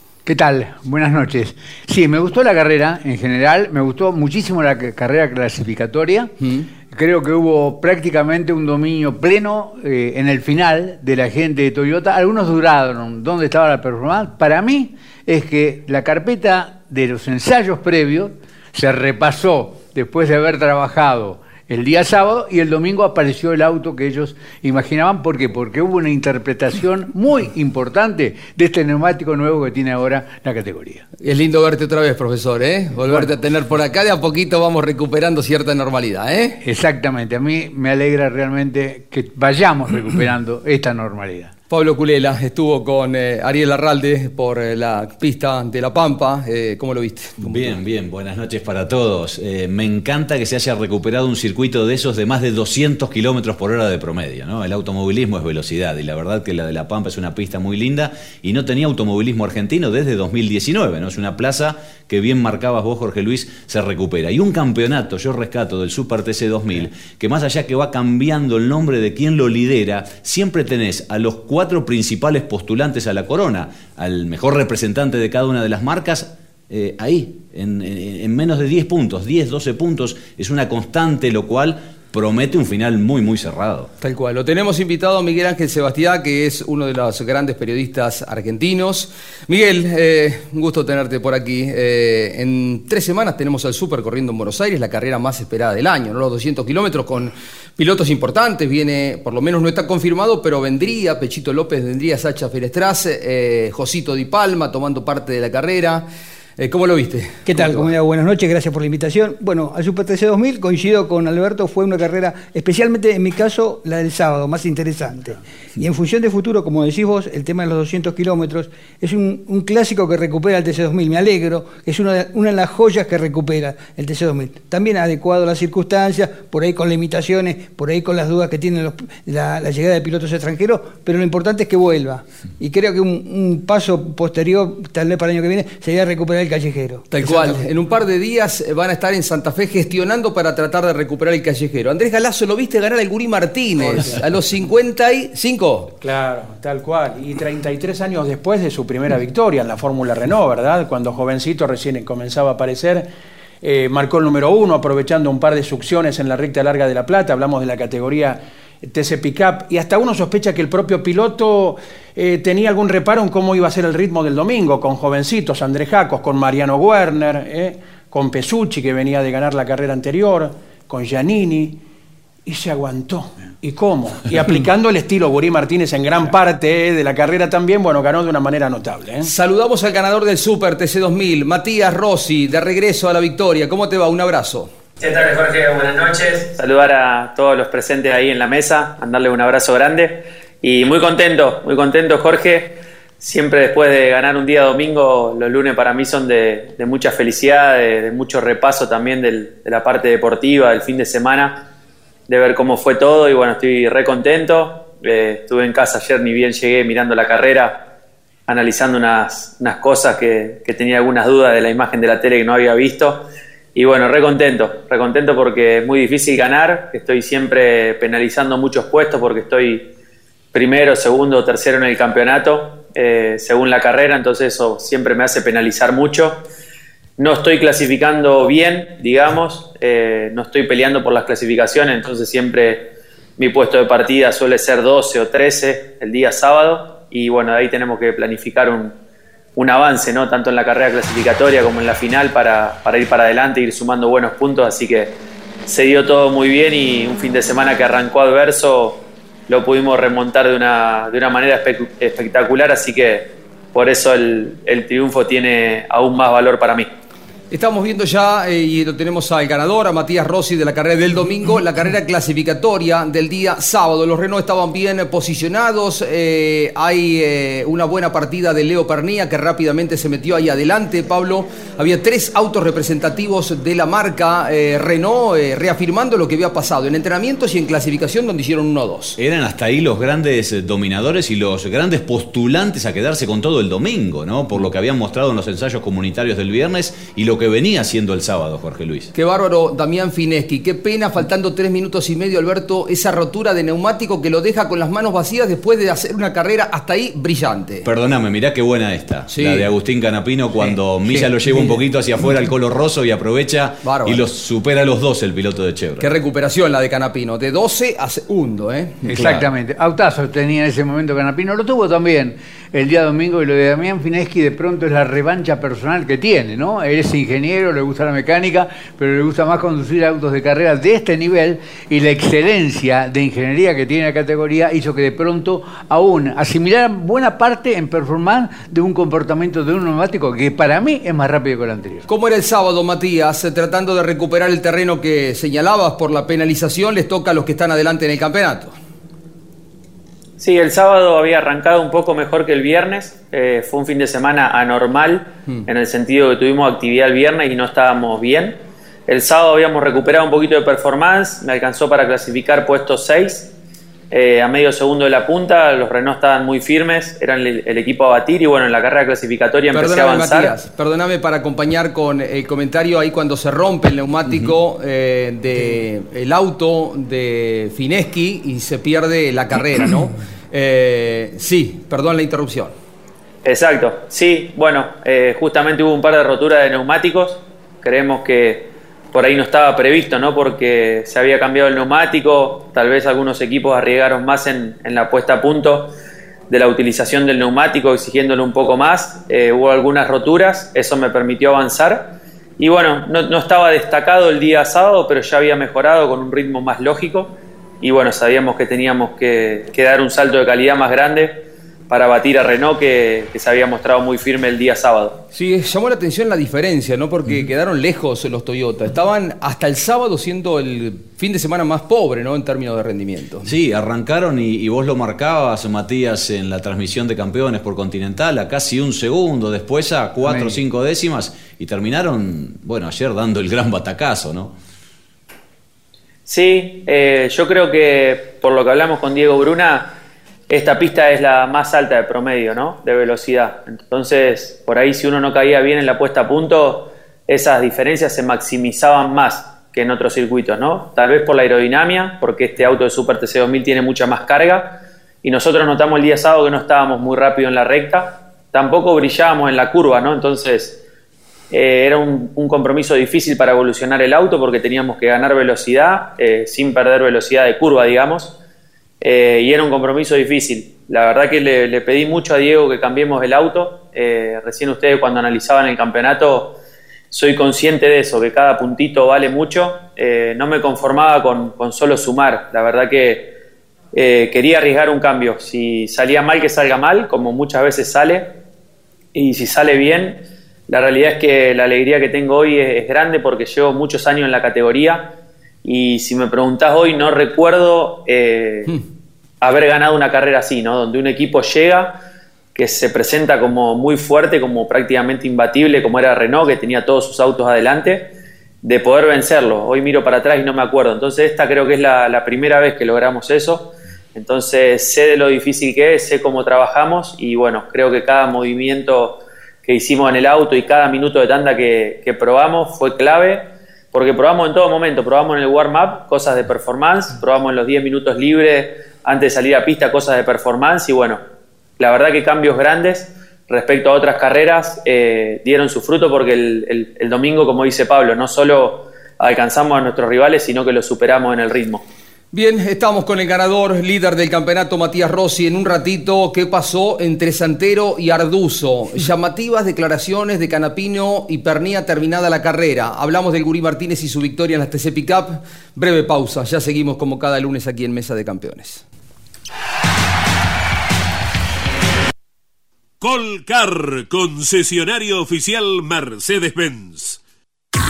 ¿Qué tal? Buenas noches. Sí, me gustó la carrera en general, me gustó muchísimo la carrera clasificatoria. Creo que hubo prácticamente un dominio pleno eh, en el final de la gente de Toyota. Algunos duraron. ¿Dónde estaba la performance? Para mí es que la carpeta de los ensayos previos se repasó después de haber trabajado el día sábado y el domingo apareció el auto que ellos imaginaban. ¿Por qué? Porque hubo una interpretación muy importante de este neumático nuevo que tiene ahora la categoría. Es lindo verte otra vez, profesor, ¿eh? Volverte a tener por acá, de a poquito vamos recuperando cierta normalidad, ¿eh? Exactamente, a mí me alegra realmente que vayamos recuperando esta normalidad. Pablo Culela estuvo con eh, Ariel Arralde por eh, la pista de La Pampa. Eh, ¿Cómo lo viste? Bien, bien. Buenas noches para todos. me encanta que se haya recuperado un circuito de esos de más de 200 kilómetros por hora de promedio. ¿no? El automovilismo es velocidad y la verdad que la de La Pampa es una pista muy linda y no tenía automovilismo argentino desde 2019. ¿no? Es una plaza que bien marcabas vos, Jorge Luis, se recupera. Y un campeonato, yo rescato del Super TC 2000, que más allá que va cambiando el nombre de quien lo lidera, siempre tenés a los cuatro cuatro principales postulantes a la corona, al mejor representante de cada una de las marcas, eh, ahí, en, en, menos de 10 puntos, 10, 12 puntos, es una constante, lo cual promete un final muy, muy cerrado. Tal cual. Lo tenemos invitado Miguel Ángel Sebastián, que es uno de los grandes periodistas argentinos. Miguel, eh, un gusto tenerte por aquí. Eh, en tres semanas tenemos al Super corriendo en Buenos Aires, la carrera más esperada del año, ¿no? los 200 kilómetros con pilotos importantes. Viene, por lo menos no está confirmado, pero vendría Pechito López, vendría Sacha Ferestraz, eh, Josito Di Palma tomando parte de la carrera. Eh, ¿Cómo lo viste? ¿Qué tal, comunidad? Buenas noches, gracias por la invitación. Bueno, al Super TC 2000 coincido con Alberto, fue una carrera, especialmente en mi caso, la del sábado, más interesante. Y en función de futuro, como decís vos, el tema de los 200 kilómetros es un, clásico que recupera el TC 2000. Me alegro, es una de, una de las joyas que recupera el TC 2000. También adecuado a las circunstancias, por ahí con limitaciones, por ahí con las dudas que tienen la, llegada de pilotos extranjeros, pero lo importante es que vuelva. Y creo que un, un paso posterior, tal vez para el año que viene, sería recuperar el callejero. Tal cual. En un par de días eh, van a estar en Santa Fe gestionando para tratar de recuperar el callejero. Andrés Galazo, ¿lo viste ganar al Gurí Martínez a los 55? Claro, tal cual. Y 33 años después de su primera victoria en la Fórmula Renault, ¿verdad? Cuando jovencito recién comenzaba a aparecer. Eh, marcó el número uno, aprovechando un par de succiones en la recta larga de La Plata. Hablamos de la categoría TC Pickup, y hasta uno sospecha que el propio piloto eh, tenía algún reparo en cómo iba a ser el ritmo del domingo, con jovencitos, André Jacos, con Mariano Werner, eh, con Pesucci, que venía de ganar la carrera anterior, con Giannini, y se aguantó. ¿Y cómo? Y aplicando el estilo Gurí Martínez en gran parte eh, de la carrera también, bueno, ganó de una manera notable. Saludamos al ganador del Super TC2000, Matías Rossi, de regreso a la victoria. ¿Cómo te va? Un abrazo. ¿Qué tal, Jorge? Buenas noches. Saludar a todos los presentes ahí en la mesa, mandarle un abrazo grande. Y muy contento, muy contento, Jorge. Siempre después de ganar un día domingo, los lunes para mí son de, mucha felicidad, de, mucho repaso también de la parte deportiva, del fin de semana, de ver cómo fue todo. Y bueno, estoy re contento. Eh, estuve en casa ayer, ni bien llegué mirando la carrera, analizando unas, cosas que tenía algunas dudas de la imagen de la tele que no había visto y bueno, re contento, re contento porque es muy difícil ganar, estoy siempre penalizando muchos puestos porque estoy primero, segundo tercero en el campeonato, eh, según la carrera, entonces eso siempre me hace penalizar mucho. No estoy clasificando bien, digamos, eh, no estoy peleando por las clasificaciones, entonces siempre mi puesto de partida suele ser 12 o 13 el día sábado y bueno, de ahí tenemos que planificar un, un avance, ¿no? tanto en la carrera clasificatoria como en la final, para, ir para adelante ir sumando buenos puntos. Así que se dio todo muy bien y un fin de semana que arrancó adverso lo pudimos remontar de una, de una manera espectacular. Así que por eso el, el triunfo tiene aún más valor para mí. Estamos viendo ya, eh, y lo tenemos al ganador, a Matías Rossi de la carrera del domingo, la carrera clasificatoria del día sábado. Los Renault estaban bien posicionados, eh, hay eh, una buena partida de Leo Pernía que rápidamente se metió ahí adelante, Pablo. Había tres autos representativos de la marca Renault reafirmando lo que había pasado en entrenamientos y en clasificación donde hicieron 1-2. Eran hasta ahí los grandes dominadores y los grandes postulantes a quedarse con todo el domingo, ¿no? Por lo que habían mostrado en los ensayos comunitarios del viernes y lo que que venía siendo el sábado, Jorge Luis. Qué bárbaro, Damián Fineschi. Qué pena, faltando tres minutos y medio, Alberto, esa rotura de neumático que lo deja con las manos vacías después de hacer una carrera hasta ahí brillante. Perdóname, mirá qué buena esta. La de Agustín Canapino cuando Milla lo lleva un poquito hacia afuera al color roso y aprovecha y los supera a los dos el piloto de Chevrolet. Qué recuperación la de Canapino, de 12 a segundo, ¿eh? Exactamente. Autazo tenía en ese momento Canapino, lo tuvo también el día domingo y lo de Damián Fineschi de pronto es la revancha personal que tiene, ¿no? Él es ingeniero, le gusta la mecánica, pero le gusta más conducir autos de carrera de este nivel y la excelencia de ingeniería que tiene la categoría hizo que de pronto aún asimilara buena parte en performance de un comportamiento de un neumático que para mí es más rápido que el anterior. ¿Cómo era el sábado, Matías? Tratando de recuperar el terreno que señalabas por la penalización, les toca a los que están adelante en el campeonato. Sí, el sábado había arrancado un poco mejor que el viernes. Eh, fue un fin de semana anormal Hmm. en el sentido que tuvimos actividad el viernes y no estábamos bien. El sábado habíamos recuperado un poquito de performance, me alcanzó para clasificar puesto 6. Eh, a medio segundo de la punta, los Renault estaban muy firmes, eran el, el equipo a batir y bueno, en la carrera clasificatoria empecé a avanzar. Matías, perdóname para acompañar con el comentario ahí cuando se rompe el neumático eh, de el auto de Fineschi y se pierde la carrera, ¿no? Eh, sí, perdón la interrupción. Exacto, sí, bueno, eh, justamente hubo un par de roturas de neumáticos, creemos que por ahí no estaba previsto, ¿no? Porque se había cambiado el neumático, tal vez algunos equipos arriesgaron más en, la puesta a punto de la utilización del neumático, exigiéndolo un poco más, Eh, hubo algunas roturas, eso me permitió avanzar. Y bueno, no, estaba destacado el día sábado, pero ya había mejorado con un ritmo más lógico. Y bueno, sabíamos que teníamos que dar un salto de calidad más grande para batir a Renault que, que se había mostrado muy firme el día sábado. Sí, llamó la atención la diferencia, ¿no? Porque quedaron lejos los Toyota. Estaban hasta el sábado siendo el fin de semana más pobre, ¿no? En términos de rendimiento. Sí, arrancaron y, y vos lo marcabas, Matías, en la transmisión de campeones por Continental, a casi un segundo, después a cuatro o cinco décimas, y terminaron, bueno, ayer dando el gran batacazo, ¿no? Sí, eh, yo creo que por lo que hablamos con Diego Bruna, esta pista es la más alta de promedio, ¿no? De velocidad. Entonces, por ahí si uno no caía bien en la puesta a punto, esas diferencias se maximizaban más que en otros circuitos, ¿no? Tal vez por la aerodinámica, porque este auto de Super TC 2000 tiene mucha más carga, y nosotros notamos el día sábado que no estábamos muy rápido en la recta, tampoco brillábamos en la curva, ¿no? Entonces, eh, era un, un compromiso difícil para evolucionar el auto porque teníamos que ganar velocidad eh, sin perder velocidad de curva, digamos. Eh, y era un compromiso difícil. La verdad que le, pedí mucho a Diego que cambiemos el auto. Eh, recién ustedes cuando analizaban el campeonato, soy consciente de eso, que cada puntito vale mucho. Eh, no me conformaba con, con solo sumar. La verdad que quería arriesgar un cambio. Si salía mal, que salga mal, como muchas veces sale. Y si sale bien, la realidad es que la alegría que tengo hoy es, es grande porque llevo muchos años en la categoría. Y si me preguntás hoy, no recuerdo eh, haber ganado una carrera así, ¿no? Donde un equipo llega, que se presenta como muy fuerte, como prácticamente imbatible, como era Renault, que tenía todos sus autos adelante, de poder vencerlo. Hoy miro para atrás y no me acuerdo. Entonces esta creo que es la, la primera vez que logramos eso. Entonces sé de lo difícil que es, sé cómo trabajamos y bueno, creo que cada movimiento que hicimos en el auto y cada minuto de tanda que, que probamos fue clave, porque probamos en todo momento, probamos en el warm-up cosas de performance, probamos en los 10 minutos libres antes de salir a pista cosas de performance y bueno, la verdad que cambios grandes respecto a otras carreras eh, dieron su fruto porque el, el- el domingo, como dice Pablo, no solo alcanzamos a nuestros rivales, sino que los superamos en el ritmo. Bien, estamos con el ganador, líder del campeonato, Matías Rossi. En un ratito, ¿qué pasó entre Santero y Arduzo? Llamativas declaraciones de Canapino y Pernía terminada la carrera. Hablamos del Gurí Martínez y su victoria en las TC Pickup. Breve pausa, ya seguimos como cada lunes aquí en Mesa de Campeones. Colcar, concesionario oficial Mercedes-Benz.